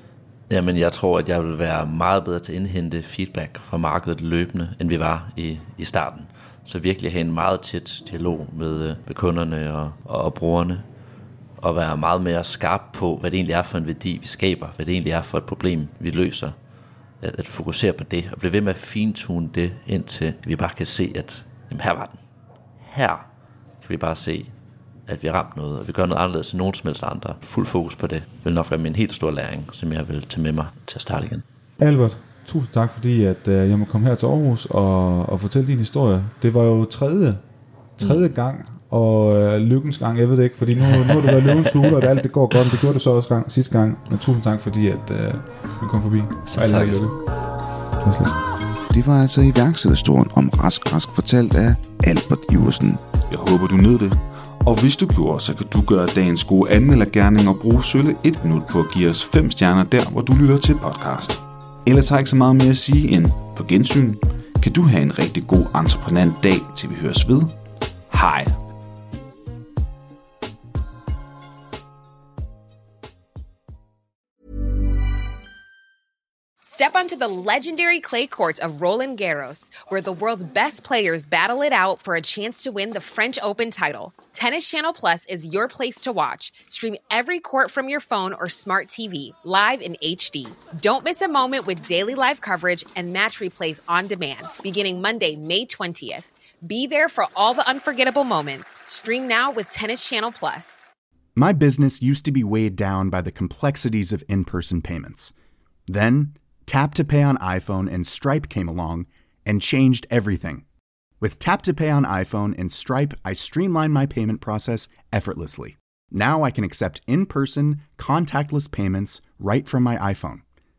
Jamen, jeg tror, at jeg vil være meget bedre til at indhente feedback fra markedet løbende, end vi var i, i starten. Så virkelig have en meget tæt dialog med, øh, med kunderne og, og brugerne, og være meget mere skarp på, hvad det egentlig er for en værdi, vi skaber, hvad det egentlig er for et problem, vi løser. At, at fokusere på det, og blive ved med at fintune det, indtil vi bare kan se, at jamen, her var den. Her kan vi bare se, at vi har ramt noget, og vi gør noget anderledes end nogen som helst andre. Fuld fokus på det vil nok være min helt store læring, som jeg vil tage med mig til at starte igen. Albert, tusind tak, fordi at, uh, jeg må komme her til Aarhus og, og fortælle din historie. Det var jo tredje, tredje mm. gang, og uh, lykkens gang, jeg ved det ikke, fordi nu, nu har du været løvens hule, og det, alt det går godt, det gjorde det så også gang, sidste gang. Men tusind tak, fordi at, uh, vi kom forbi. Så tak. Lykke. Det var altså iværksætterhistorien om Rask Rask fortalt af Albert Iversen. Jeg håber, du nød det. Og hvis du gjorde, så kan du gøre dagens gode anmeldergærning og bruge sølle et minut på at give os 5 stjerner der, hvor du lytter til podcast. Ellers har ikke så meget mere at sige end på gensyn. Kan du have en rigtig god entreprenant dag, til vi høres ved. Hej. Step onto the legendary clay courts of Roland Garros, where the world's best players battle it out for a chance to win the French Open title. Tennis Channel Plus is your place to watch. Stream every court from your phone or smart TV, live in HD. Don't miss a moment with daily live coverage and match replays on demand, beginning Monday, May 20th. Be there for all the unforgettable moments. Stream now with Tennis Channel Plus. My business used to be weighed down by the complexities of in person payments. Then, Tap to Pay on iPhone and Stripe came along and changed everything. With Tap to Pay on iPhone and Stripe, I streamlined my payment process effortlessly. Now I can accept in person, contactless payments right from my iPhone.